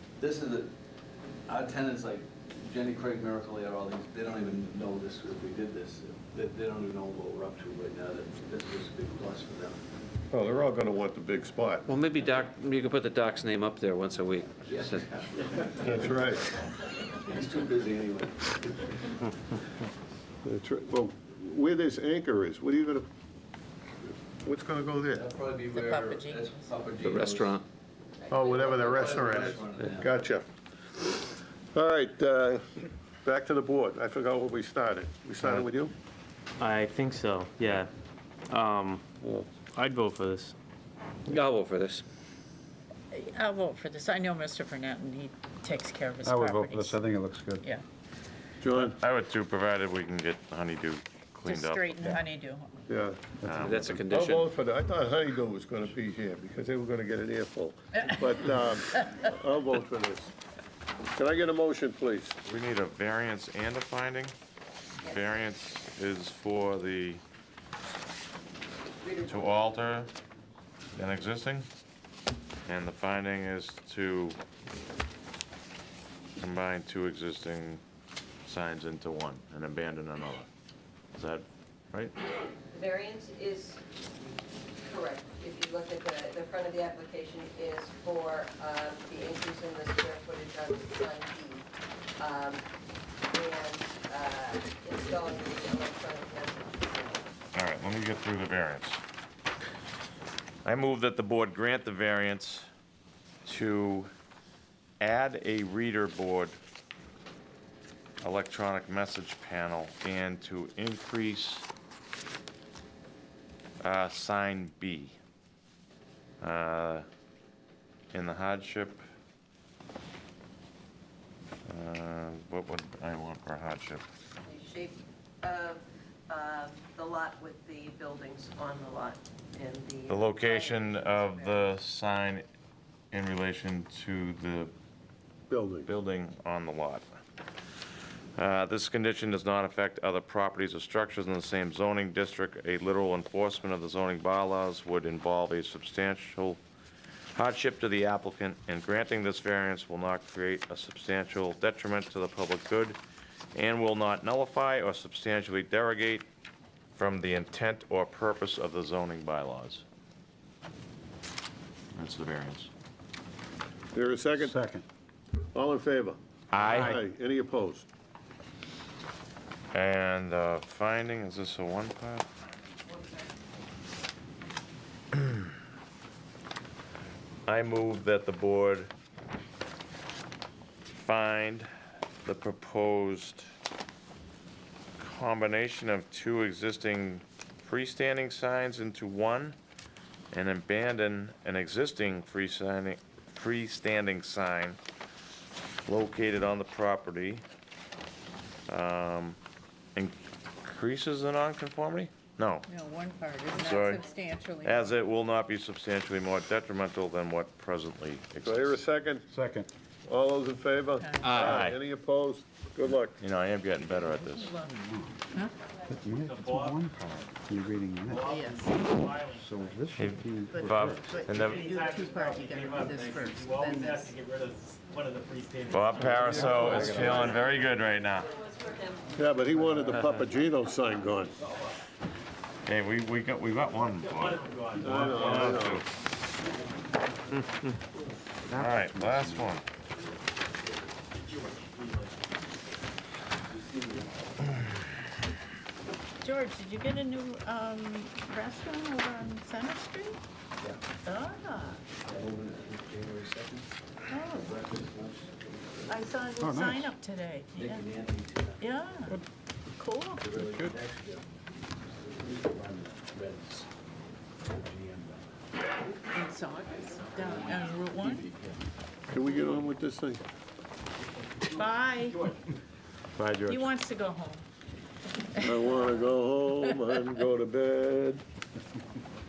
this is, a- our tenants like Jenny Craig, Miracle Air, all these, they don't even know this, if we did this. They, they don't even know what we're up to right now, that this was a big plus for them. Oh, they're all gonna want the big spot. Well, maybe Doc, you can put the doc's name up there once a week. Yes, That's right. he's too busy anyway. That's right. Well, where this anchor is, what are you gonna, what's gonna go there? That'll probably be The where. Papa Gino's. that's Papa The Gino's. restaurant. Oh, whatever the restaurant is. Gotcha. All right, uh, back to the board. I forgot where we started. We started with you? I think so, yeah. Um, I'd vote for this. I'll vote for this. I'll vote for this. I know Mr. Burnett, and he takes care of his I would vote properties. for this, I think it looks good. Yeah, John? I would too, provided we can get Honeydew cleaned just up. straighten honeydew. Yeah. That's a I'll condition. vote for that. I thought Honeydew was gonna be here because they were gonna get an earful. But, um, I'll vote for this. Can I get a motion, please? We need a variance and a finding. Variance is for the, to alter an existing, and the finding is to combine two existing signs into one and abandon another. Is that right? Variance is correct. If you look at the, the front of the application is for uh, the increase in the square footage on Sun D. um, And uh, installing the electronic message. All right, let me get through the variance. I move that the board grant the variance to add a reader board electronic message panel and to increase uh, sign B uh, in the hardship. uh, What would I want for hardship? The shape of uh, the lot with the buildings on the lot and the. The location of the sign in relation to the Building. building on the lot. Uh, This condition does not affect other properties or structures in the same zoning district. A literal enforcement of the zoning bylaws would involve a substantial hardship to the applicant, and granting this variance will not create a substantial detriment to the public good and will not nullify or substantially derogate from the intent or purpose of the zoning bylaws. That's the variance. There a second? Second. All in favor? Aye. Any opposed? And uh, finding, is this a one part? I move that the board find the proposed combination of two existing freestanding signs into one and abandon an existing freestanding, freestanding sign located on the property um, increases the nonconformity? No, No, one part is Sorry. not substantially. as it will not be substantially more detrimental than what presently Do I hear a exists. second? Second. All those in favor? Aye. Any opposed? Good luck. You know, I am getting better at this. That's one- that's one part. You're reading this, Yes, so this should be. Bob, and but then you do two parts, you gotta do this first, You always then have this. to get rid of one of the freestanding. Bob Paraso is feeling very good right now. Yeah, but he wanted the Papagino sign gone. Hey, we, we got, we got one. One Bob. of them gone. I know, I One, know. two. All right, last one. George, did you get a new um, restaurant over on Center Street? Yeah. Ah, Open it January second. oh, I saw a Oh, new nice. sign up today. Nick Yeah, and Anthony did that. Yeah, cool. Really next year. Reds. GM. In Saugus, down on Route One. Can we get on with this thing? Bye. Bye, He wants to go home. I wanna go home and go to bed.